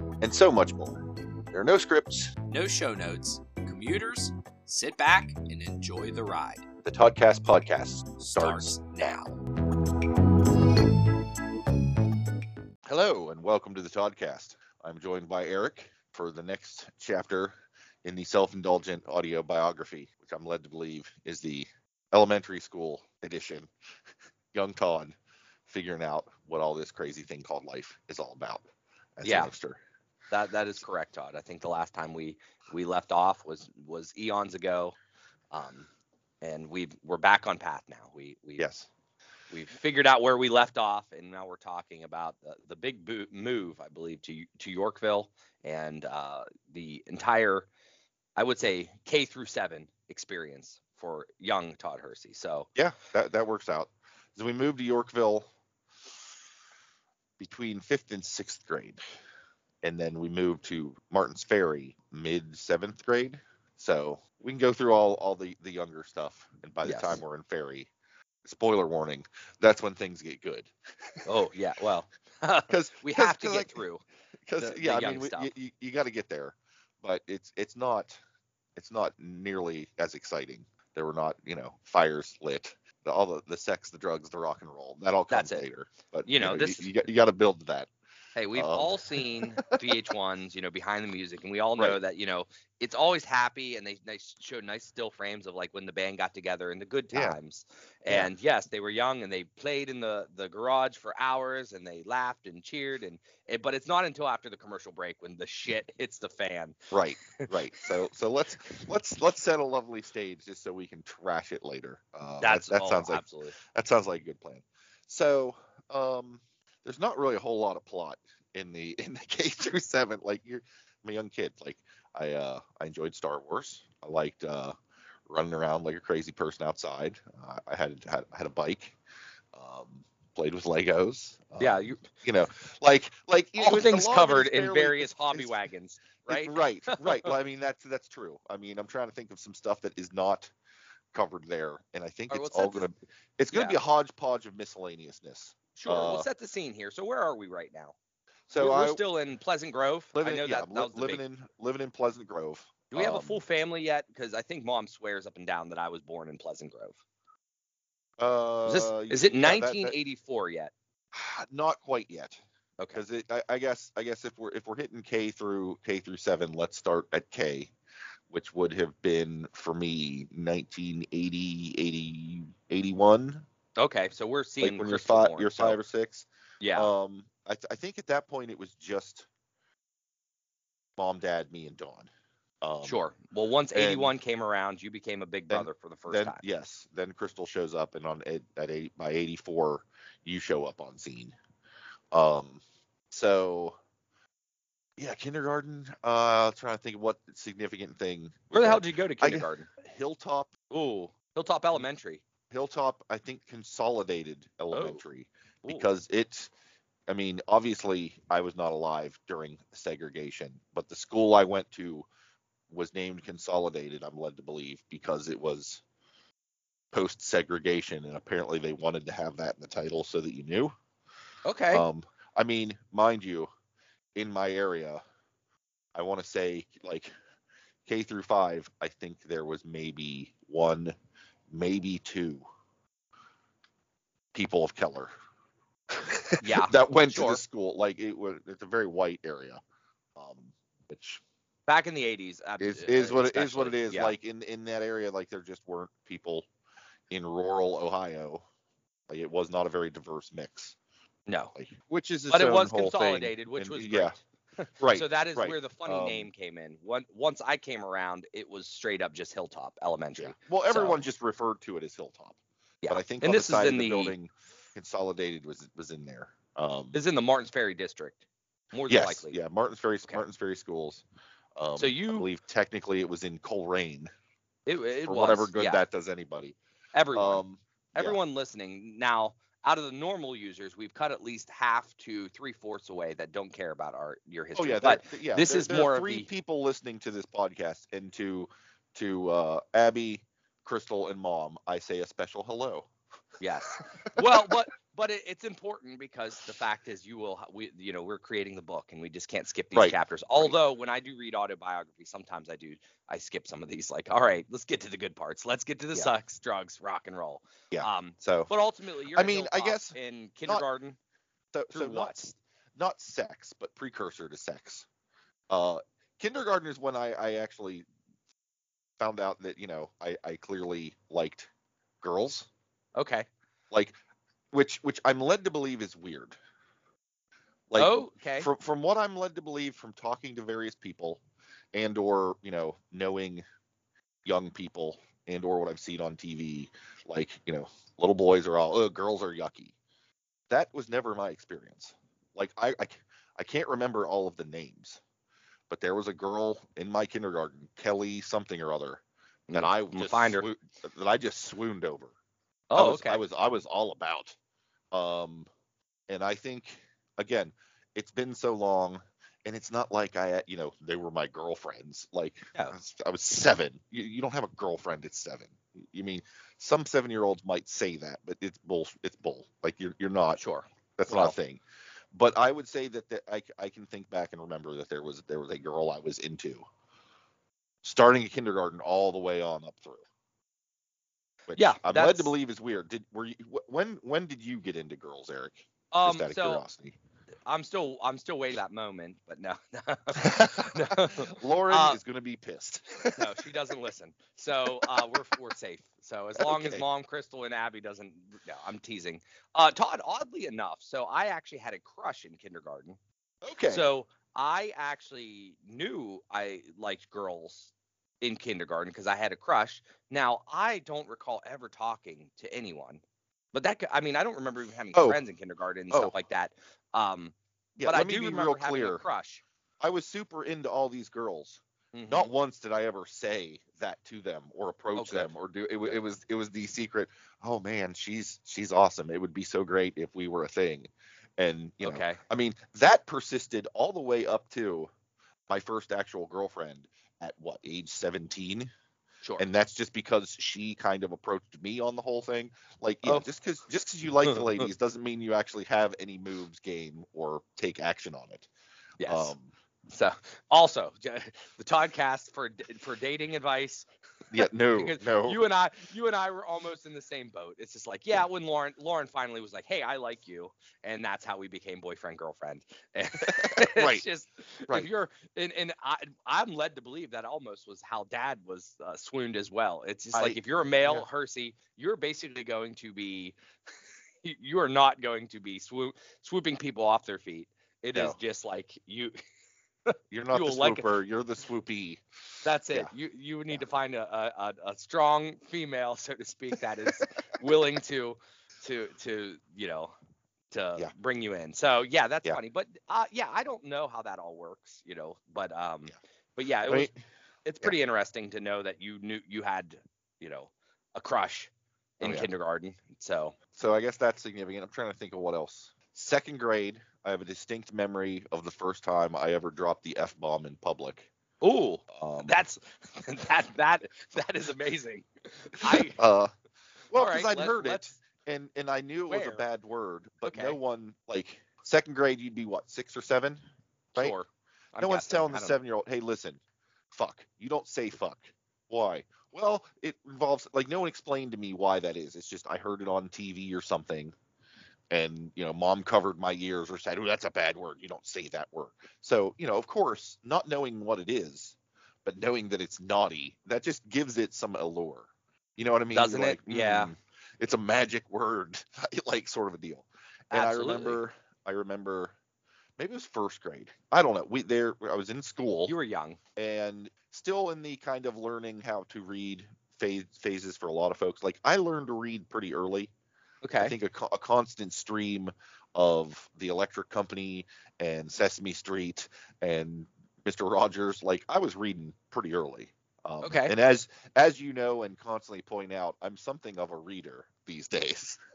and so much more. There are no scripts. no show notes. Commuters, sit back and enjoy the ride. The Toddcast podcast Starts now. Hello, and welcome to the Toddcast. I'm joined by Eric for the next chapter in the self indulgent audio biography, which I'm led to believe is the elementary school edition. Young Todd figuring out what all this crazy thing called life is all about as Yeah. a youngster. That that is correct, Todd. I think the last time we we left off was was eons ago, um, and we we're back on path now. We we Yes. We've figured out where we left off, and now we're talking about the, the big bo- move, I believe, to to Yorkville and uh, the entire, I would say, K through seven experience for young Todd Hersey. So Yeah, that, that works out. So we moved to Yorkville between fifth and sixth grade. And then we moved to Martin's Ferry mid seventh grade. So we can go through all, all the, the younger stuff. And by the Yes. time we're in Ferry, spoiler warning, that's when things get good. oh yeah, well, Because we have to get through. Because yeah, the I mean, we, you, you, you got to get there, but it's it's not it's not nearly as exciting. There were not you know fires lit, the, all the the sex, the drugs, the rock and roll. That all comes later. But You know, this- you, you got to build that. Hey, we've Um, all seen VH1s, you know, behind the music, and we all know Right. that, you know, it's always happy, and they, they show nice still frames of like when the band got together and the good times. Yeah. And yes, they were young and they played in the the garage for hours and they laughed and cheered and it, but it's not until after the commercial break when the shit hits the fan. Right, right. So so let's let's let's set a lovely stage just so we can trash it later. Uh, That's that, that oh, sounds like absolutely. that sounds like a good plan. So, um, there's not really a whole lot of plot in the in the K through seven. Like you're, I'm a young kid. Like I uh I enjoyed Star Wars. I liked uh running around like a crazy person outside. Uh, I had had had a bike. Um, played with Legos. Um, Yeah, you you know, like like all things lot of it covered in various hobby wagons, right? right, right. Well, I mean that's that's true. I mean, I'm trying to think of some stuff that is not covered there, and I think All it's all gonna it's gonna yeah. be a hodgepodge of miscellaneousness. Sure. Uh, we'll set the scene here. So where are we right now? So we're, I we're still in Pleasant Grove. living I know in, yeah, that, that living big in living in Pleasant Grove. Do we have a Um, full family yet? Because I think mom swears up and down that I was born in Pleasant Grove. Uh, Is, this, is it yeah, that- that- 1984 yet? not quite yet, Okay. because I, I guess I guess if we're if we're hitting K through K through seven, let's start at K, which would have been for me 1980, 80, 81. Okay. So we're seeing Like when you're five, you're so- five or six. Yeah. Um, I, th- I think at that point it was just mom, dad, me, and Dawn. Um, sure. Well, once 81 came around, you became a big then- brother for the first Then time. yes, then Crystal shows up, and on at, at eight, by 84, you show up on scene. Um, so yeah, kindergarten. Uh, trying to think of what significant thing. Where the hell did you go to I- kindergarten? Hilltop? Ooh, Hilltop Elementary. Hilltop, I think consolidated elementary Ooh. because it's. I mean, obviously, I was not alive during segregation, but the school I went to was named Consolidated. I'm led to believe because it was post segregation, and apparently they wanted to have that in the title so that you knew. Okay. Um, I mean, mind you, in my area, I want to say like K through five. I think there was maybe one, maybe two people of color. Yeah, that went to the school. Like it was, it's a very white area, um, which Back in the 80s. is uh, is what it is. What it is. Yeah. Like in in that area, like there just weren't people in rural Ohio. Like it was not a very diverse mix. no. Like, which is But it was whole thing. consolidated, which And- was yeah, great. Right. So that is right. where the funny Um, name came in. One, once I came around, it was straight up just Hilltop Elementary. Yeah. Well, everyone So- just referred to it as Hilltop. Yeah. But I think And on this the is side in of the, the- building, Consolidated was was in there. Um, is in the Martins Ferry district, more than yes, likely. yeah, Martins Ferry, Okay. Martins Ferry schools. Um, So I you- believe technically it was in Colerain It, it for was whatever good yeah. that does anybody. Everyone, Um, yeah. everyone listening now. Out of the normal users, we've cut at least half to three fourths away that don't care about our your history. Oh history. yeah, but yeah. this there- is there more three the- people listening to this podcast, and to to uh, Abby, Crystal, and Mom, I say a special hello. Yes. well, but but it, it's important because the fact is you will we you know we're creating the book and we just can't skip these Right. chapters. Although when I do read autobiography, sometimes I do I skip some of these. Like, all right, let's get to the good parts. Let's get to the Yeah. sex, drugs, rock and roll. Yeah. Um, So but ultimately, you're I mean, I guess in kindergarten. so, so what? not not sex, but precursor to sex. Uh, kindergarten is when I, I actually found out that you know I, I clearly liked girls, Okay. like which which I'm led to believe is weird. Like oh, okay. from from what I'm led to believe from talking to various people and or you know knowing young people and or what I've seen on TV, like you know little boys are all oh, girls are yucky. That was never my experience. Like I, I I can't remember all of the names, but there was a girl in my kindergarten, Kelly something or other, that I just find her. swoo- that I just swooned over. I oh, was, okay. I was I was all about. Um, and I think again, it's been so long, and it's not like I, you know, they were my girlfriends. Like Yeah. I, was, I was seven. You, you don't have a girlfriend at seven. You mean some seven year olds might say that, but it's bull. It's bull. Like you're you're not. sure. That's Well- not a thing. But I would say that, that I, I can think back and remember that there was there was a girl I was into, starting in kindergarten all the way on up through. Which Yeah, I'm led to believe is weird. Did were you wh- when when did you get into girls, Eric? Um, Just out of so curiosity. I'm still I'm still waiting that moment, but no, no. Lauren Uh, is gonna be pissed. no, she doesn't listen. So uh, we're we're safe. So as long as mom, Crystal, and Abby doesn't, no, I'm teasing. Uh, Todd, oddly enough, so I actually had a crush in kindergarten. okay. So I actually knew I liked girls in kindergarten because I had a crush. Now I don't recall ever talking to anyone, but that could- I mean I don't remember even having Oh. friends in kindergarten and Oh. stuff like that. Um, yeah, but let I me do be remember real having clear. a crush. I was super into all these girls. Mhm. Not once did I ever say that to them or approach good. them or do it. It was it was the secret. Oh man, she's she's awesome. It would be so great if we were a thing. And you know, okay. I mean, that persisted all the way up to my first actual girlfriend at what age 17, Sure. and that's just because she kind of approached me on the whole thing. Like, yeah, Oh. just because just because you like the ladies doesn't mean you actually have any moves, game, or take action on it. yes. Um, So also the Toddcast for for dating advice. Yeah, no, no. You and I, you and I were almost in the same boat. It's just like, yeah, when Lauren, Lauren finally was like, "Hey, I like you," and that's how we became boyfriend girlfriend. it's Right. Just Right. if you're, and, and I, I'm led to believe that almost was how Dad was uh, swooned as well. It's just I- like if you're a male yeah. Hersey, you're basically going to be, you- are not going to be swoop, swooping people off their feet. It is No. just like you. You're not the you'll like swooper. You're the swoopy. That's it. Yeah. You you would need to find a, a, a, strong female, so to speak, that is willing to to to you know to Yeah. bring you in. So yeah, that's Yeah. funny. But uh, yeah, I don't know how that all works, you know. But um, Yeah. but yeah, it I was mean, it's yeah. pretty interesting to know that you knew you had you know a crush Oh, in yeah. kindergarten. So So I guess that's significant. I'm trying to think of what else. Second grade, I have a distinct memory of the first time I ever dropped the f bomb in public. ooh, Um, that's that that that is amazing. I uh, well, because right, I'd heard it and and I knew it was a bad word, but Okay. no one like second grade you'd be what six or seven. Right? Sure. I'm no one's telling the seven year old, hey, listen, fuck. You don't say fuck. Why? Well, it involves like no one explained to me why that is. It's just I heard it on TV or something, and you know, mom covered my ears or said, "Oh, that's a bad word. You don't say that word." So you know, of course, not knowing what it is, but knowing that it's naughty, that just gives it some allure. You know what I mean? Doesn't You're it? like, Yeah. "Mm, It's a magic word, like sort of a deal. And Absolutely. I remember, I remember, maybe it was first grade. I don't know. We there, I was in school you were young. and still in the kind of learning how to read phase, phases for a lot of folks. Like I learned to read pretty early. Okay. I think a, a constant stream of the Electric Company and Sesame Street and Mr. Rogers. Like I was reading pretty early. Um, Okay. And as as you know and constantly point out, I'm something of a reader these days.